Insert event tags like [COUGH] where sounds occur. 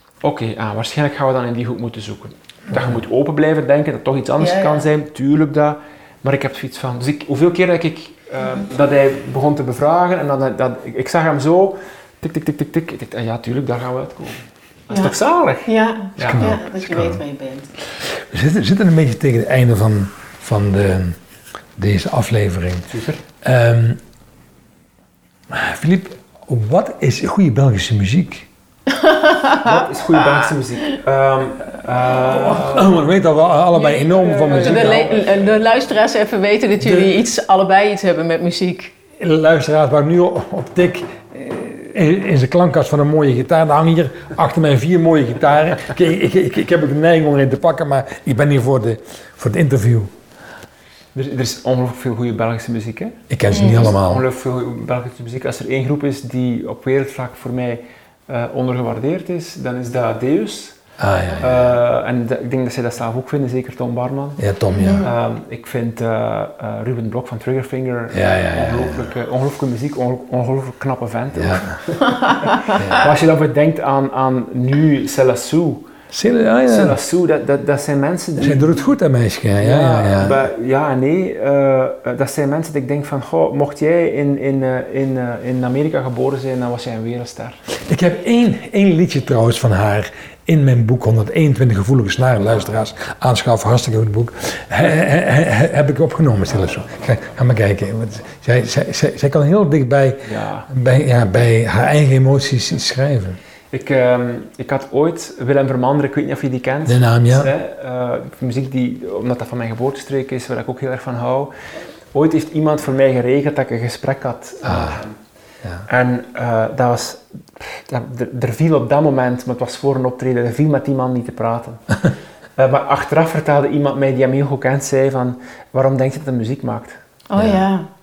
oké, ah, waarschijnlijk gaan we dan in die hoek moeten zoeken. Dat je moet open blijven denken, dat het toch iets anders Ja, ja. kan zijn, tuurlijk dat. Maar ik heb zoiets van, dus ik, hoeveel keer dat ik, eh, dat hij begon te bevragen en dat, dat, ik, ik zag hem zo, tik, tik, tik, tik, tik. Ik dacht, ah, ja, tuurlijk, daar gaan we uitkomen. Dat is Ja. toch zalig? Ja. Ja. dat je weet waar je bent. We zitten, zitten een beetje tegen het einde van, van de, deze aflevering. Super. Ehm Filip, wat is goede Belgische muziek? [LAUGHS] Wat is goede Belgische muziek? Ehm, eh, Want we weten dat we allebei enorm van De, muziek houden. le- de luisteraars even weten dat jullie iets, allebei iets hebben met muziek. luisteraars waar ik nu op tik eh, in, zijn klankkast van een mooie gitaar. Er hangen hier achter mij vier mooie gitaren. Ik, ik, ik, ik heb ook de neiging om er een te pakken, maar ik ben hier voor, de, voor het interview. Er, er is ongelooflijk veel goede Belgische muziek, hè? Ik ken ze niet allemaal. Ongelooflijk veel goede Belgische muziek. Als er één groep is die op wereldvlak voor mij eh, ondergewaardeerd is, dan is dat Deus. Ah ja, ja. Eh, en de- ik denk dat zij dat zelf ook vinden, zeker Tom Barman. Ja, Tom, ja. Ehm, ik vind eh, eh, Ruben Blok van Triggerfinger Ja, ja, ja, ongelooflijke, ongelooflijke muziek, ongeloo- ongelooflijk knappe vent. [LAUGHS] ja. Maar als je dan bedenkt aan, aan nu Celassou, Ja. Dat, dat, dat zijn mensen die... Zij doet het goed, hè, meisje. Ja, ja, ja. nee. eh, dat zijn mensen dat ik denk van, goh, mocht jij in, in, eh, in, eh, in Amerika geboren zijn, dan was jij een wereldster. Ik heb één, één liedje trouwens van haar in mijn boek 121 gevoelige snaren, luisteraars. Aanschaffen, hartstikke goed boek. He- he- he- he- heb ik opgenomen, stil zo. Ga, ga maar kijken. Want Zij, zij, zij, zij kan heel dichtbij Ja. bij, ja, bij haar eigen emoties schrijven. Ik, ehm, ik had ooit Willem Vermander, ik weet niet of je die kent. De naam, ja. Hè, eh, muziek die, omdat dat van mijn geboortestreek is, waar ik ook heel erg van hou. Ooit heeft iemand voor mij geregeld dat ik een gesprek had. met Ah, hem. ja. En eh, dat was, er, viel op dat moment, maar het was voor een optreden, er viel met die man niet te praten. [LAUGHS] Eh, maar achteraf vertelde iemand mij die hem heel goed kent, zei van, waarom denk je dat hij muziek maakt? Oh ja.